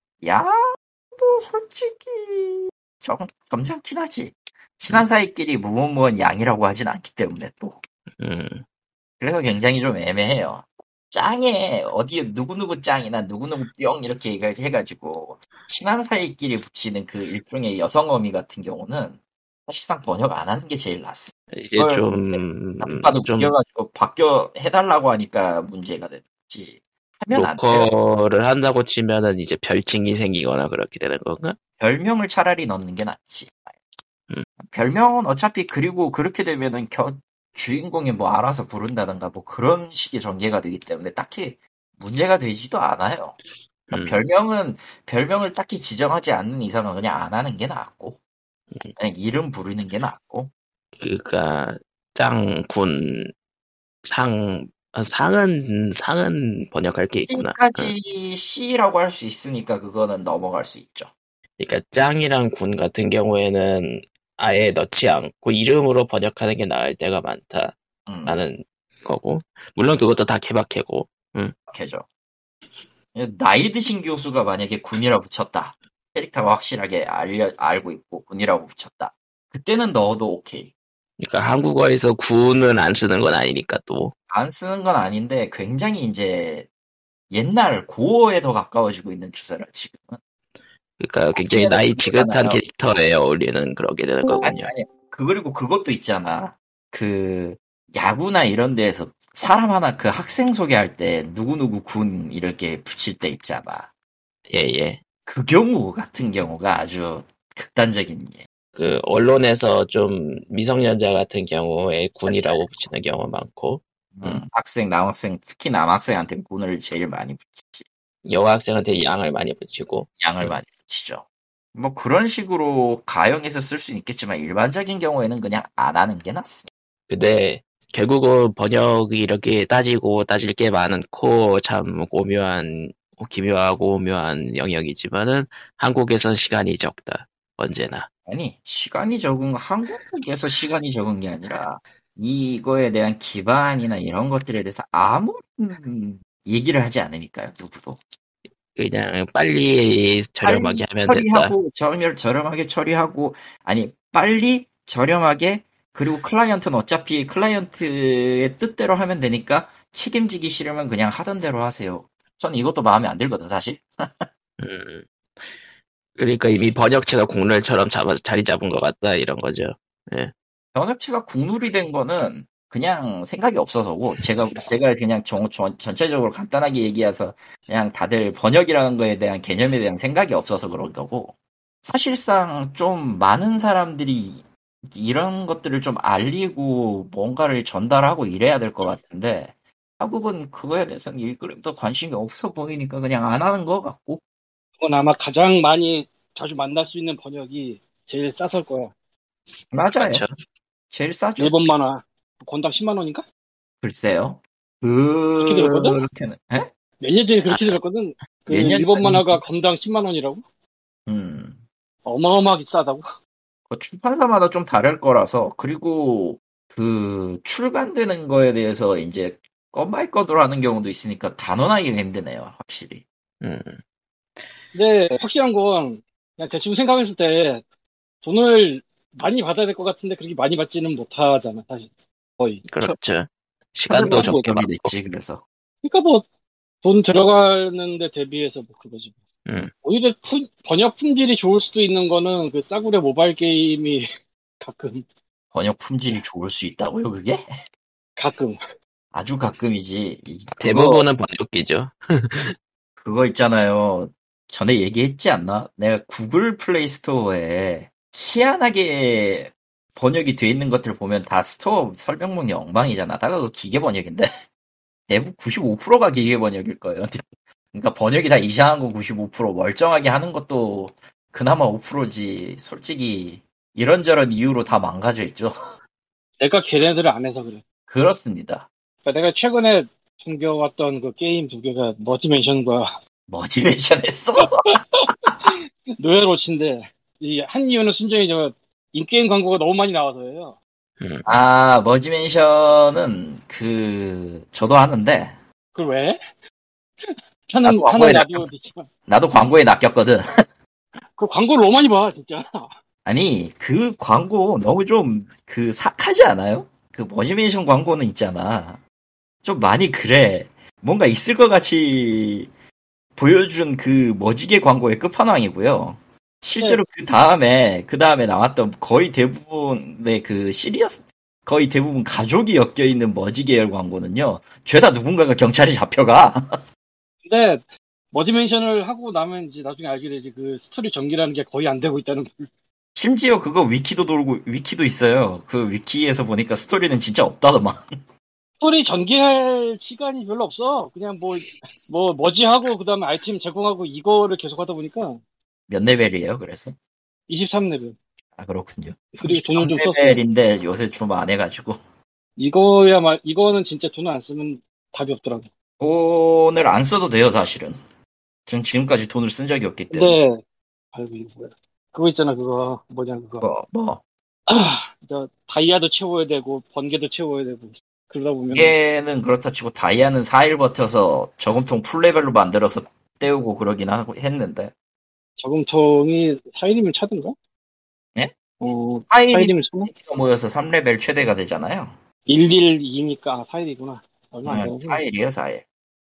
양도 솔직히 점, 점잖긴 하지. 친한 사이끼리 무언무언 양이라고 하진 않기 때문에 또 음. 그래서 굉장히 좀 애매해요. 짱에 어디에 누구누구 짱이나 누구누구 뿅 이렇게 얘기를 해가지고 친한 사이끼리 붙이는 그 일종의 여성 어미 같은 경우는 사실상 번역 안 하는 게 제일 낫어. 이제 그걸 좀, 아빠도 음, 좀 웃겨가지고 바뀌어 해달라고 하니까 문제가 됐지. 하면 안 돼요. 로컬을 한다고 치면은 이제 별칭이 생기거나 그렇게 되는 건가? 별명을 차라리 넣는 게 낫지. 음. 별명은 어차피 그리고 그렇게 되면은 겨- 주인공이 뭐 알아서 부른다든가 뭐 그런 식의 전개가 되기 때문에 딱히 문제가 되지도 않아요. 음, 그러니까 별명은 별명을 딱히 지정하지 않는 이상은 그냥 안 하는 게 낫고 그냥 이름 부르는 게 낫고 그니까, 짱, 군, 상, 아, 상은, 상은 번역할 게 있구나. 어, 응. C까지 C라고 할 수 있으니까 그거는 넘어갈 수 있죠. 그니까, 그러니까 짱이랑 군 같은 경우에는 아예 넣지 않고 이름으로 번역하는 게 나을 때가 많다라는 음, 거고. 물론 그것도 다 케바케고. 그렇게죠. 나이 드신 교수가 만약에 군이라 붙였다. 캐릭터가 확실하게 알려, 알고 있고 군이라고 붙였다. 그때는 넣어도 오케이. 그니까, 그러니까 한국어에서 군은 안 쓰는 건 아니니까 또. 안 쓰는 건 아닌데 굉장히 이제 옛날 고어에 더 가까워지고 있는 추세라 지금은. 그니까, 그러니까 굉장히 아니면은 나이 지긋한 그거잖아요. 캐릭터에 어울리는 그렇게 되는 아니, 거군요. 아니. 그, 그리고 그것도 있잖아. 그, 야구나 이런 데에서 사람 하나 그 학생 소개할 때 누구누구 군 이렇게 붙일 때 있잖아. 예, 예. 그 경우 같은 경우가 아주 극단적인 예. 그 언론에서 좀 미성년자 같은 경우에 군이라고 붙이는 경우가 많고 뭐 음, 학생, 남학생, 특히 남학생한테 군을 제일 많이 붙이지. 여학생한테 양을 많이 붙이고 양을 음. 많이 붙이죠. 뭐 그런 식으로 가형에서 쓸 수는 있겠지만 일반적인 경우에는 그냥 안 하는 게 낫습니다. 근데 결국은 번역이 이렇게 따지고 따질 게 많고 참 오묘한 기묘하고 오묘한 영역이지만은 한국에선 시간이 적다 언제나 아니 시간이 적은 거 한국에서 시간이 적은 게 아니라 이거에 대한 기반이나 이런 것들에 대해서 아무 런 얘기를 하지 않으니까요 누구도 그냥 빨리 저렴하게 빨리 하면 됐다 처리하고 저렴, 저렴하게 처리하고 아니 빨리 저렴하게 그리고 클라이언트는 어차피 클라이언트의 뜻대로 하면 되니까 책임지기 싫으면 그냥 하던 대로 하세요 저는 이것도 마음에 안 들거든 사실 음. 그러니까 이미 번역체가 국룰처럼 잡아, 자리 잡은 것 같다 이런 거죠 변혁체가 국룰이 된 거는 그냥 생각이 없어서고 제가 제가 그냥 정- 전, 전체적으로 간단하게 얘기해서 그냥 다들 번역이라는 거에 대한 개념에 대한 생각이 없어서 그런 거고 사실상 좀 많은 사람들이 이런 것들을 좀 알리고 뭔가를 전달하고 이래야 될 것 같은데 한국은 그거에 대해서는 일그림도 관심이 없어 보이니까 그냥 안 하는 것 같고 그건 아마 가장 많이 자주 만날 수 있는 번역이 제일 싸설 거야. 맞아요 그렇죠 제일 싸죠 일본 만화 권당 10만 원인가? 글쎄요 들었거든? 그렇게는 에? 몇 년 전에 그렇게 들었거든. 그 몇년 일본 전이지? 만화가 건당 10만 원이라고? 음 어마어마하게 싸다고. 그 출판사마다 좀 다를 거라서 그리고 그 출간되는 거에 대해서 이제 건 바이 건으로 하는 경우도 있으니까 단언하기는 힘드네요 확실히 음. 근데 확실한 건 그냥 대충 생각했을 때 돈을 많이 받아야 될 것 같은데 그렇게 많이 받지는 못하잖아 사실. 거의. 그렇죠 시간도 찾아보고 적게 받고 됐지 그래서 그러니까 뭐 돈 들어가는데 대비해서 뭐 그거지. 음. 오히려 품- 번역 품질이 좋을 수도 있는 거는 그 싸구려 모바일 게임이 가끔 번역 품질이 좋을 수 있다고요 그게 가끔 아주 가끔이지 이- 그거- 대부분은 번역기죠 그거 있잖아요. 전에 얘기했지 않나? 내가 구글 플레이 스토어에 희한하게 번역이 돼 있는 것들 보면 다 스토어 설명문이 엉망이잖아. 다가 그 기계 번역인데. 대부분 95%가 기계 번역일 거예요. 그러니까 번역이 다 이상한 건 95% 멀쩡하게 하는 것도 그나마 5%지. 솔직히 이런저런 이유로 다 망가져 있죠. 내가 걔네들을 안 해서 그래. 그렇습니다. 그러니까 내가 최근에 챙겨왔던 그 게임 두 개가 머지맨션과 머지메이션 했어? 노예로치인데 이 한 이유는 순전히 저 인게임 광고가 너무 많이 나와서예요. 아, 머지맨션은 그 저도 하는데 그걸 왜? 하는 나도 하는 광고에 라디오 듣지만 나도 광고에 낚였거든. 그 광고를 너무 많이 봐 진짜. 아니, 그 광고 너무 좀, 그, 삭하지 않아요? 그, 머지메이션 광고는 있잖아. 좀 많이 그래. 뭔가 있을 것 같이 보여준 그 머지게 광고의 끝판왕이고요. 실제로 그 다음에, 그 다음에 나왔던 거의 대부분의 그 시리어스, 거의 대부분 가족이 엮여있는 머지계열 광고는요, 죄다 누군가가 경찰에 잡혀가. 근데 머지맨션을 하고 나면 이제 나중에 알게 되지 그 스토리 전개라는 게 거의 안 되고 있다는 걸. 심지어 그거 위키도 돌고, 위키도 있어요. 그 위키에서 보니까 스토리는 진짜 없다더만. 스토리 전개할 시간이 별로 없어. 그냥 뭐 뭐 머지하고 그다음에 아이템 제공하고 이거를 계속 하다 보니까 몇 레벨이에요, 그래서? 23레벨. 아, 그렇군요. 그리고 돈을 좀 33 썼어요. 레벨인데 요새 좀 안 해가지고. 이거야말 이거는 진짜 돈 안 쓰면 답이 없더라고. 돈을 안 써도 돼요, 사실은. 전 지금까지 돈을 쓴 적이 없기 때문에. 근데 아이고 이거 뭐야? 그거 있잖아 그거 뭐냐 그거 뭐, 뭐. 저 다이아도 채워야 되고 번개도 채워야 되고 그러다 보면 예. 얘는 그렇다 치고 다이아는 4일 버텨서 저금통 풀레벨로 만들어서 때우고 그러긴 하고 했는데. 저금통이 사인이면 차든가? 예? 어 4일이 사인이면 차나? 모여서 3레벨 최대가 되잖아요. 112니까 아, 사인이구나. 얼마 안 되고 4일이에요, 4일. 아,